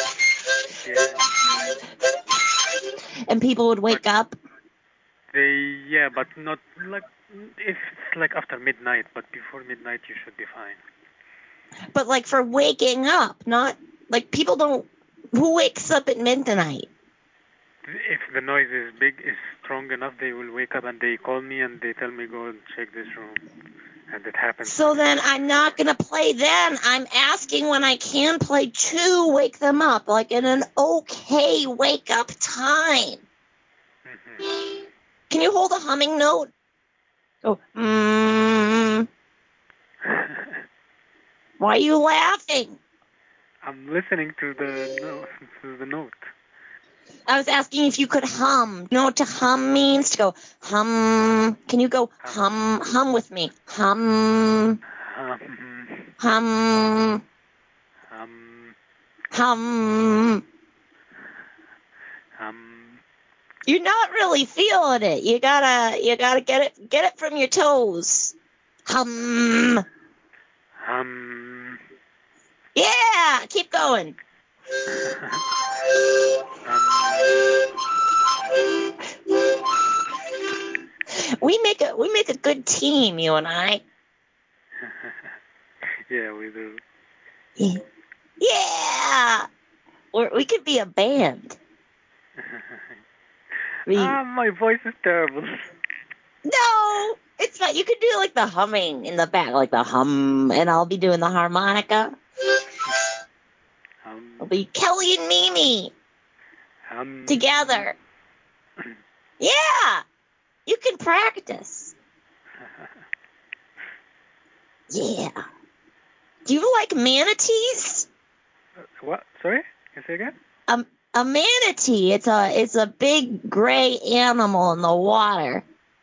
and people would wake up They, yeah, but not like if it's like after midnight, but before midnight you should be fine. but like for waking up not like people don't who wakes up at midnight If the noise is big, is strong enough, they will wake up and they call me and they tell me go and check this room, and it happens. So then I'm not going to play then. I'm asking when I can play to wake them up, like in an okay wake up time. Can you hold a humming note? Oh, mm. Why are you laughing? I'm listening to the no, to the note. I was asking if you could hum. You know what to hum means? To go hum. Can you go hum hum with me? Hum Um, hum um, hum. um, you're not really feeling it. You gotta you gotta get it get it from your toes. Hum. um, Yeah, keep going. We make a we make a good team, you and I. Um, yeah, we do. Yeah, We're, we could be a band. We- ah, my voice is terrible. No, it's not. You could do like the humming in the back, like the hum, and I'll be doing the harmonica. It'll be Kelly and Mimi Um, together. Yeah, you can practice. Yeah. Do you like manatees? What? Sorry? Can you say again? A, a manatee. It's a it's a big gray animal in the water.